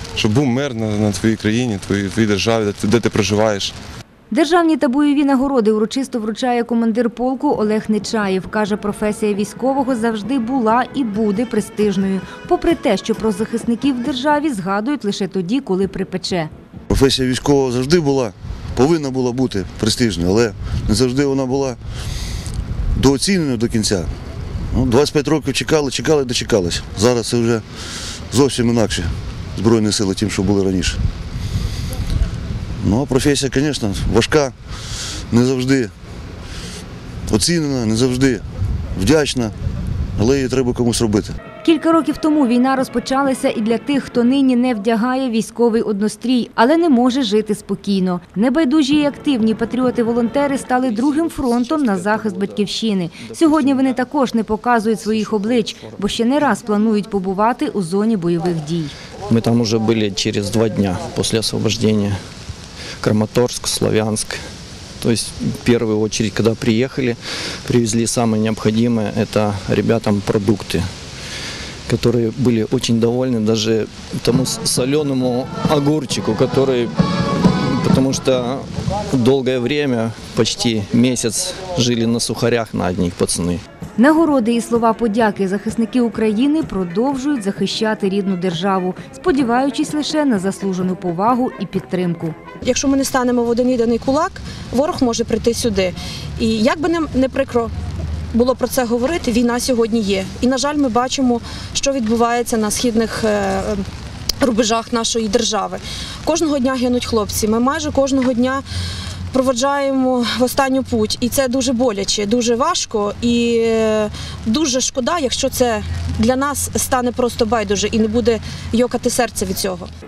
щоб був мир на, на твоїй країні, твоїй, твоїй державі, де ти проживаєш. Державні та бойові нагороди урочисто вручає командир полку Олег Нечаєв. Каже, професія військового завжди була і буде престижною, попри те, що про захисників в державі згадують лише тоді, коли припече. Професія військового завжди була, повинна була бути престижною, але не завжди вона була дооціненою до кінця. Ну, 25 років чекали, чекали, дочекались. Зараз це вже зовсім інакше Збройні сили, тим, що були раніше. Ну, а професія, звісно, важка, не завжди оцінена, не завжди вдячна, але її треба комусь робити. Кілька років тому війна розпочалася і для тих, хто нині не вдягає військовий однострій, але не може жити спокійно. Небайдужі і активні патріоти-волонтери стали другим фронтом на захист батьківщини. Сьогодні вони також не показують своїх облич, бо ще не раз планують побувати у зоні бойових дій. Мы там уже были через два дня после освобождения. Краматорск, Славянск. То есть в первую очередь, когда приехали, привезли самое необходимое, это ребятам продукты, которые были очень довольны даже тому соленому огурчику, который, потому что долгое время, почти месяц, жили на сухарях на одних пацаны. Нагороди і слова подяки захисники України продовжують захищати рідну державу, сподіваючись лише на заслужену повагу і підтримку. Якщо ми не станемо в один єдиний кулак, ворог може прийти сюди. І як би нам не прикро було про це говорити, війна сьогодні є. І, на жаль, ми бачимо, що відбувається на східних. е, е, Рубежах нашої держави кожного дня гинуть хлопці. Ми майже кожного дня проводжаємо в останню путь, і це дуже боляче, дуже важко і е, дуже шкода, якщо це для нас стане просто байдуже і не буде йокати серце від цього.